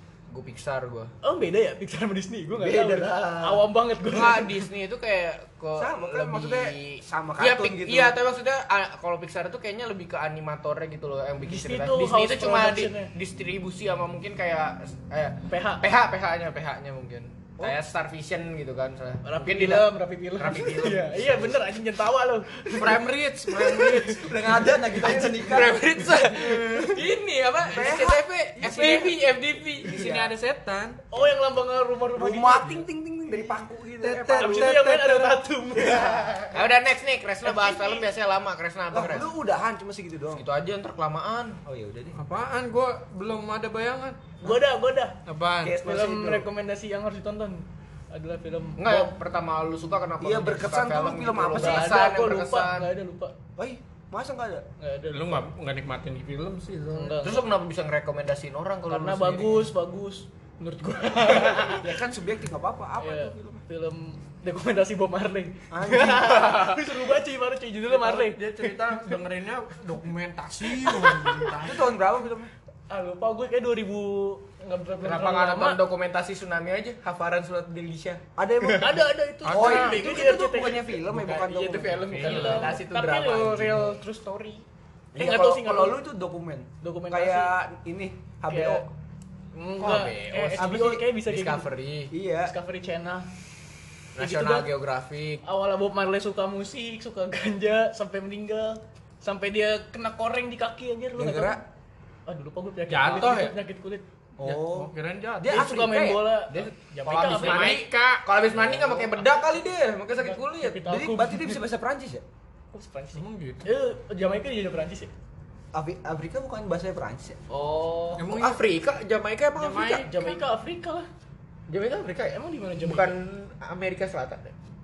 Gue Pixar gue. Oh beda ya Pixar sama Disney, gue nggak Beda tahu. lah. Awam banget gue. Enggak, Disney itu kayak ke Sama, kan? Maksudnya sama Iya, kartun pi- gitu. Iya, tapi maksudnya ah, kalau Pixar itu kayaknya lebih ke animatornya gitu loh yang bikin Disney cerita. tuh Disney house itu cuma di, production-nya. distribusi sama mungkin kayak eh, PH. PH PH-nya, PH-nya mungkin. Kayak Star Vision gitu kan. soalnya. Oh. Rapi Mungkin di film, rapi film. Rapi film. Iya, iya bener anjing jangan tawa lo. Prime Reach, Prime Reach. Udah nggak ada, nah kita aja nikah. Favorite ini apa? SCTV, FDP, FDP. Di sini ada setan. Oh yang lambang rumah-rumah gitu. Rumah ting ting ting ting, dari paku gitu. Eh, paku. Abis itu yang main Iya. ada Tatum. Nah, udah next nih, Kresna bahas film biasanya lama, Kresna apa Lah, Kres? lu udahan cuma segitu doang. Gitu aja ntar kelamaan. Oh ya udah deh. Apaan gua belum ada bayangan. Gue dah, gue dah. Apaan? Kayak Film Smash itu. rekomendasi yang harus ditonton adalah film Enggak, yang pertama lu suka kenapa? Iya, lu berkesan suka tuh lu film gitu apa loh. sih? Berkesan, Gak ada, yang gue lupa. berkesan. Gak ada, lupa. Woi, masa nggak ada? Gak ada. Lu nggak nggak nikmatin di film sih. soalnya. Enggak. Terus lo kenapa bisa ngerekomendasiin orang kalau Karena lu sendiri? bagus, bagus. Menurut gue. Ya kan subjektif nggak apa-apa. Apa Iya, tuh film? film rekomendasi Bob Marley. Anjing. Lu seru banget cuy, baru cuy judulnya Marley. Dia cerita dengerinnya dokumentasi. Itu tahun berapa filmnya? Ah lupa gue kayak 2000 nggak berapa Kenapa nggak nonton dokumentasi tsunami aja? Hafaran surat Delisha. Ada emang. Ada ada itu. Ada. Oh, Iya, itu, itu, di itu, RCTI. bukannya film ya, bukan Iya itu film, bukan Film. dokumentasi itu Tapi drama. real, anjing. real true story. Eh nggak Iya, tahu kalau sih nggak kalau tahu. lu itu dokumen. Dokumentasi. Kayak ini HBO. Kayak- Oh, Enggak, Kok eh, HBO sih? HBO kayak bisa kayak gitu. Discovery, Iya. Discovery Channel. Kayak gitu National dah. Geographic. Awalnya Bob Marley suka musik, suka ganja, sampai meninggal. Sampai dia kena koreng di kaki anjir lu nggak Gara-gara? tahu. Aduh lupa gue penyakit Jatuh kulit, ya? penyakit kulit. Oh. Kirain jahat. Dia Dia, suka Afrika main ya? bola. Dia kalau Jamaika habis nggak main. mandi, kalau habis mandi nggak pakai bedak kali deh, pakai sakit kulit. Tapi tahu Jadi aku- berarti dia bisa bahasa Perancis ya? aku Prancis sih. Emang gitu. Eh, Jamaika jadi Prancis ya? Afri- Afrika bukan bahasa Perancis ya? Oh. Emang iya. Afrika, Jamaika emang Afrika? Jamaika. Jamaika Afrika lah. Jamaika Afrika ya? Emang di mana Jamaika? Bukan Amerika Selatan ya?